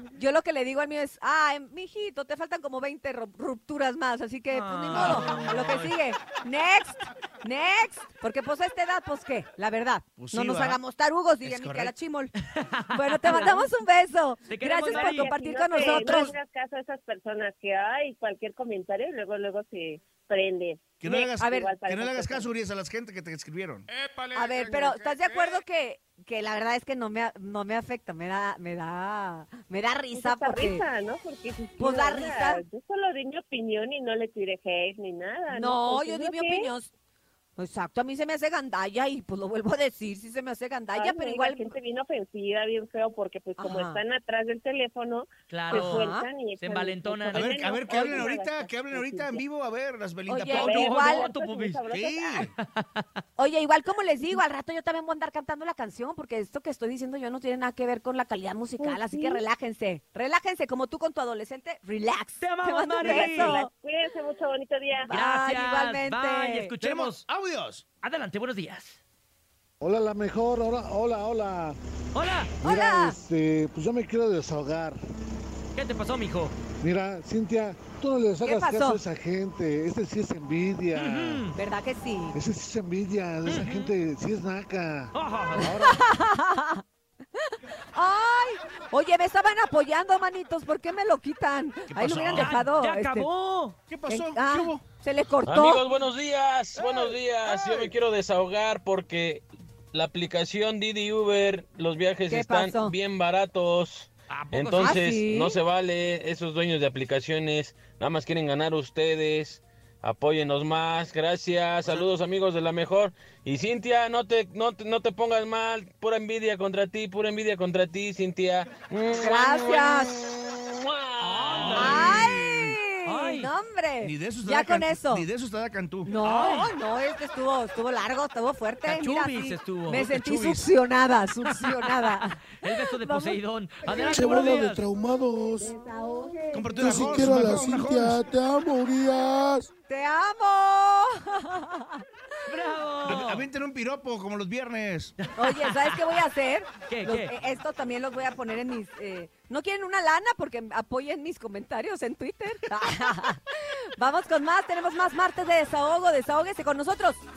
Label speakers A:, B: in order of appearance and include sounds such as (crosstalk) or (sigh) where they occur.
A: Yo lo que le digo al mío es, ay, mijito, te faltan como 20 ru- rupturas más, así que pues ni
B: Ah.
A: modo, lo que sigue. Next, next, porque pues a esta edad, pues qué, la verdad,
C: Pues
A: no
C: sí,
A: nos
C: ¿va?
A: hagamos tarugos, diría
C: Es
A: mi
C: correcto.
A: cara chimol. Bueno, te mandamos un beso.
B: Te queremos,
A: Gracias
B: Mari.
A: Pues por compartir
D: Y
A: con
D: así no te-
A: nosotros.
D: No hagas caso a esas personas que hay cualquier comentario y luego, luego se prenden.
C: Que no le hagas,
A: A ver.
D: Igual para
C: que no le
D: esas
C: hagas
D: personas.
C: caso, Urias, a las gente que te escribieron.
A: A ver, pero ¿estás de acuerdo que, que la verdad es que no me, a- no me afecta? Me da, me da, me da risa
D: Pues hasta
A: porque.
D: risa, ¿no? Porque si
A: Pues da risa.
D: Yo solo di mi opinión y no le tiré hate ni nada.
A: No,
D: Pues
A: yo
D: es
A: di
D: lo
A: mi
D: que es.
A: opinión. Exacto, a mí se me hace gandalla y pues lo vuelvo a decir, sí se me hace
D: Ay,
A: gandalla, pero
D: no,
A: igual.
D: La gente bien ofensiva, bien feo, porque pues como
A: Ajá.
D: están atrás del teléfono, se
A: Ajá.
B: Claro.
D: sueltan y...
B: Se
D: echan-
B: envalentonan.
C: A ver,
D: Venden
C: a ver, que hablen
D: odio a
C: ahorita,
D: las
C: que hablen ahorita en vivo, a ver, las Belinda
A: Oye,
C: Pau.
A: pero- igual-
B: tú,
D: Estas muy
B: Bobis.
D: sabrosas.
C: Sí.
A: Oye, igual como les digo, al rato yo también voy a andar cantando la canción, porque esto que estoy diciendo yo no tiene nada que ver con la calidad musical,
D: Pues
A: así
D: sí.
A: que relájense, relájense, como tú con tu adolescente, relax.
B: Te amamos,
A: mando un
B: Mari.
A: beso.
D: Cuídense mucho, bonito día.
A: Bye,
B: Gracias.
A: igualmente.
B: Bye,
C: Tenemos
B: escuchemos.
C: audios.
B: Adelante, buenos días.
E: Hola, la mejor. Hola, hola, hola.
B: Hola,
E: Mira,
A: Hola.
E: este, pues yo me quiero desahogar.
B: ¿qué te pasó, mijo?
E: Mira, Cintia, tú no les hagas
A: pasó?
E: caso a esa gente. Este sí es envidia.
B: Ujú.
A: ¿Verdad que sí?
E: Ese sí es envidia. Esa
B: Ujú.
E: gente sí es naca.
B: Ah,
A: ¡Ay! Oye, me estaban apoyando, manitos, ¿por qué me lo quitan? Ahí
C: pasó?
A: lo hubieran
B: ya-
A: dejado.
B: Ah, ya
A: este,
B: acabó.
C: ¿Qué pasó?
A: eh, ah,
C: ¿Qué hubo?
A: Se le cortó.
F: Amigos, buenos días, buenos
C: ¡Ey!
F: días. Yo
C: ¡Ey!
F: me quiero desahogar porque la aplicación Didi Uber, los viajes
A: ¿Qué
F: están
A: pasó?
F: bien baratos.
B: ¿A poco
F: Entonces,
A: sí?
F: no se vale esos dueños de aplicaciones. Nada más quieren ganar ustedes. Apóyenos más, gracias. Saludos, amigos de la mejor. Y Cintia, no te, no te, no te pongas mal. Pura envidia contra ti, pura envidia contra ti, Cintia.
A: Gracias. ¡Ay!
B: Ay.
A: ¡No, hombre!
C: Ni de eso está
A: ya
C: da
A: con
C: Cantú,
A: eso.
C: Ni de eso está da Cantú.
A: No, no, este estuvo, estuvo largo, estuvo fuerte. Mira,
B: Cachubis
A: sí,
B: estuvo.
A: Me sentí
C: Cachubis.
A: succionada, succionada.
B: El beso de
A: Vamos.
B: Poseidón.
G: Se
B: Adelante, buenos
G: burlan de
B: días.
G: traumados.
C: Comparte
G: Yo
C: una
G: sí
C: Halls,
G: quiero a
C: una
G: la
C: Halls, una
G: Cintia.
C: Halls.
G: Te amo, Urias.
A: ¡Te amo!
B: ¡Bravo!
C: Avienten un piropo como los viernes.
A: (laughs) Oye, ¿sabes qué voy a hacer?
B: ¿Qué,
A: Los-
B: qué?
A: eh, Esto también los voy a poner en mis... eh, ¿No quieren una lana? Porque apoyen mis comentarios en Twitter. (laughs) Vamos con más, tenemos más martes de desahogo. Desahóguese con nosotros.